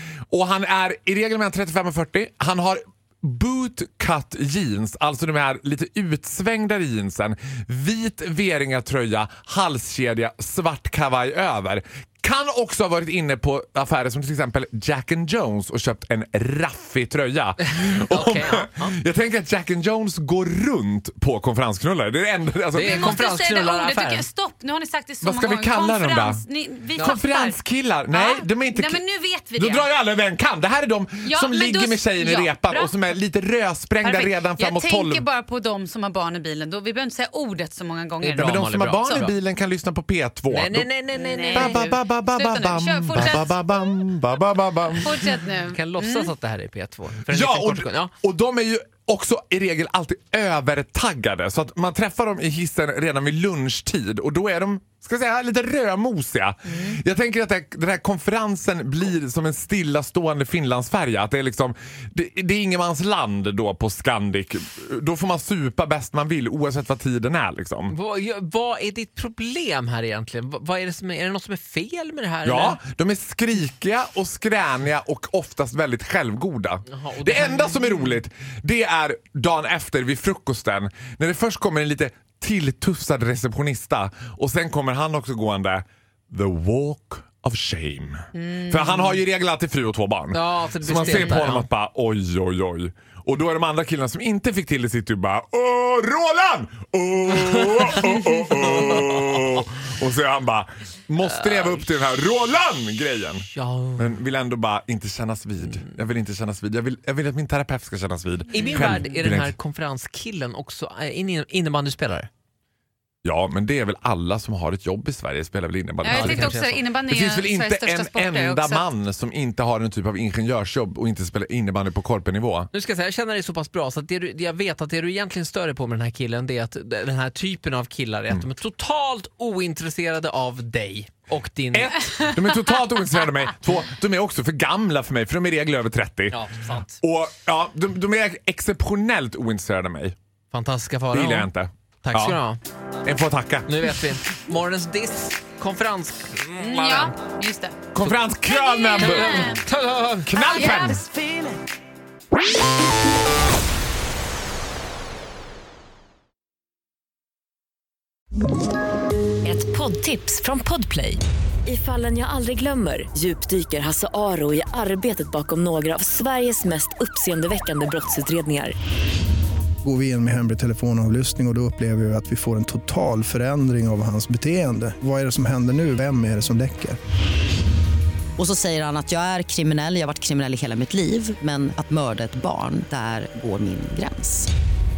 Och han är i regel mellan 35 och 40. Han har bootcut jeans, alltså de här lite utsvängda jeansen. Vit V-ringad tröja, halskedja, svart kavaj över. kan också ha varit inne på affärer som till exempel Jack and Jones och köpt en raffig tröja. Och Okej, ja, ja. Jag tänker att Jack and Jones går runt på konferensknullar. Det är det enda, alltså, Det är Vi måste säga det ordet. konferensknullaraffären. Tycker jag, stopp, nu har ni sagt det så Vad ska många vi gånger. kalla dem då? Konferens, Ni, vi fattar. Konferenskillar? Nej, Ja. de är inte... Nej, ki- men nu vet vi Då det. drar ju alla över en kam. Det här är de Ja, som men ligger då- med tjejen ja, i repan bra. och som är lite rödsprängda Perfekt. redan framåt jag 12. tänker bara på de som har barn i bilen. Då, vi behöver inte säga ordet så många gånger. Det är bra. Men de Malin, som har bra. barn Så. i bilen kan lyssna på P2. Nej, nej, nej, nej, nej, nej. Ba, ba, ba, ba, ba, ba, Sluta nu. Kör, bam, fortsätt. ba, ba, bam, ba, ba, ba, bam. Fortsätt nu. kan låtsas att det här är P2. För en Mm. Ja liten kort sekund. och, ja. och de är ju också i regel alltid övertaggade. Så att man träffar dem i hissen redan vid lunchtid och då är de ska jag säga, lite rödmosiga. Mm. Jag tänker att det här, den här konferensen blir som en stillastående Finlandsfärja. Att det, är liksom, det, det är ingenmansland då på Scandic. Då får man supa bäst man vill oavsett vad tiden är. Liksom. Vad, ja, vad är ditt problem här egentligen? Vad, vad är, det som är, är det något som är fel med det här? Ja, eller? de är skrikiga och skräniga och oftast väldigt självgoda. Jaha, och det det här- enda som är roligt, det är dagen efter vid frukosten när det först kommer en lite tilltufsad receptionista och sen kommer han också gående the walk of shame. För han har ju i regel alltid fru och två barn. Mm. Ja, så det blir man ser stelt på där, honom ja. att bara oj, oj, oj. Och då är de andra killarna som inte fick till det sitter ju bara Åh, Roland! Åh, åh, åh, åh. Och så är han bara, måste leva upp till den här Roland-grejen. Ja. Men vill ändå bara inte kännas vid. Jag vill inte kännas vid. Jag vill, jag vill att min terapeut ska kännas vid. I min Själv värld är vill den jag här inte- konferenskillen också eh, in- innebandyspelare. Ja, men det är väl alla som har ett jobb i Sverige spelar väl innebandy. Ja, jag det tänkte kanske också är så. innebandyn Det är finns väl Sveriges inte största sport, en det har jag enda också sett. man som inte har en typ av ingenjörsjobb och inte spelar innebandy på korpenivå. Nu ska jag säga, jag känner dig så pass bra så att det du, jag vet att det du egentligen stör dig på med den här killen det är att den här typen av killar Mm. är att de är totalt ointresserade av dig och din... Ett, de är totalt ointresserade av mig. Två, de är också för gamla för mig för de är i regel över 30. Ja, sant. Och ja, de, de är exceptionellt ointresserade av mig. Fantastiska faror. Det gillar jag inte. Tack ska Ja. du ha. En får tacka. Nu vet vi. Morgonens diss, konferens... Mm, Ja, just det. Konferenskranen! Knalpen! Ett poddtips från Podplay. I fallen jag aldrig glömmer djupdyker Hasse Aro i arbetet bakom några av Sveriges mest uppseendeväckande brottsutredningar. går vi in med hemlig telefonavlyssning och, och då upplever vi att vi får en total förändring av hans beteende. Vad är det som händer nu? Vem är det som läcker? Och så säger han att jag är kriminell, jag har varit kriminell i hela mitt liv men att mörda ett barn, där går min gräns.